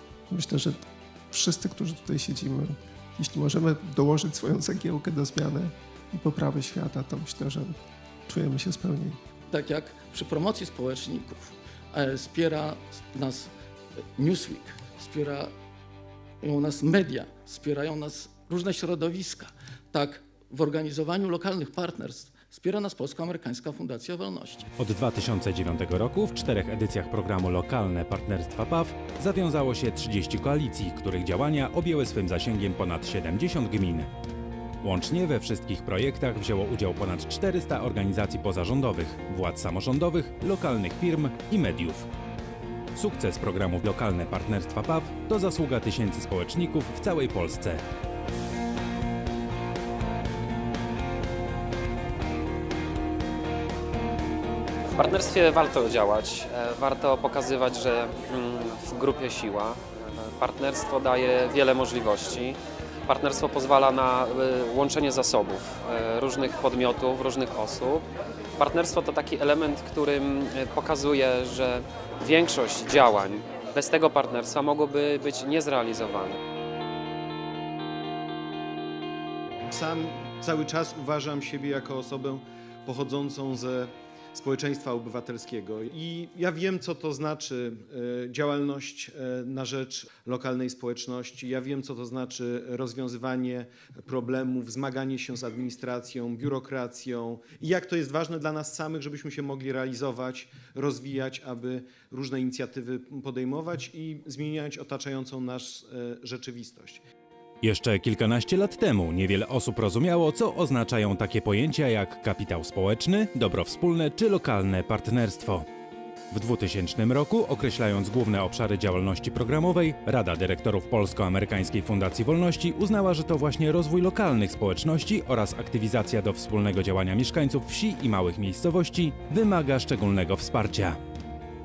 myślę, że wszyscy, którzy tutaj siedzimy, jeśli możemy dołożyć swoją cegiełkę do zmiany i poprawy świata, to myślę, że czujemy się spełnieni. tak jak przy promocji społeczników e, wspiera nas Newsweek, wspierają nas media, wspierają nas różne środowiska, tak w organizowaniu lokalnych partnerstw wspiera nas Polsko-Amerykańska Fundacja Wolności. Od 2009 roku w czterech edycjach programu Lokalne Partnerstwa PAW zawiązało się 30 koalicji, których działania objęły swym zasięgiem ponad 70 gmin. Łącznie we wszystkich projektach wzięło udział ponad 400 organizacji pozarządowych, władz samorządowych, lokalnych firm i mediów. Sukces programu Lokalne Partnerstwa PAW to zasługa tysięcy społeczników w całej Polsce. Partnerstwie warto działać, e, warto pokazywać, że mm, w grupie siła. E, Partnerstwo daje wiele możliwości. Partnerstwo pozwala na e, łączenie zasobów różnych podmiotów, różnych osób. Partnerstwo to taki element, którym pokazuje, że większość działań bez tego partnerstwa mogłoby być niezrealizowane. Sam cały czas uważam siebie jako osobę pochodzącą ze społeczeństwa obywatelskiego i ja wiem, co to znaczy e, działalność e, na rzecz lokalnej społeczności. Ja wiem, co to znaczy rozwiązywanie problemów, zmaganie się z administracją, biurokracją i jak to jest ważne dla nas samych, żebyśmy się mogli realizować, rozwijać, aby różne inicjatywy podejmować i zmieniać otaczającą nas e, rzeczywistość. Jeszcze kilkanaście lat temu niewiele osób rozumiało, co oznaczają takie pojęcia jak kapitał społeczny, dobro wspólne czy lokalne partnerstwo. W 2000 roku, określając główne obszary działalności programowej, Rada Dyrektorów Polsko-Amerykańskiej Fundacji Wolności uznała, że to właśnie rozwój lokalnych społeczności oraz aktywizacja do wspólnego działania mieszkańców wsi i małych miejscowości wymaga szczególnego wsparcia.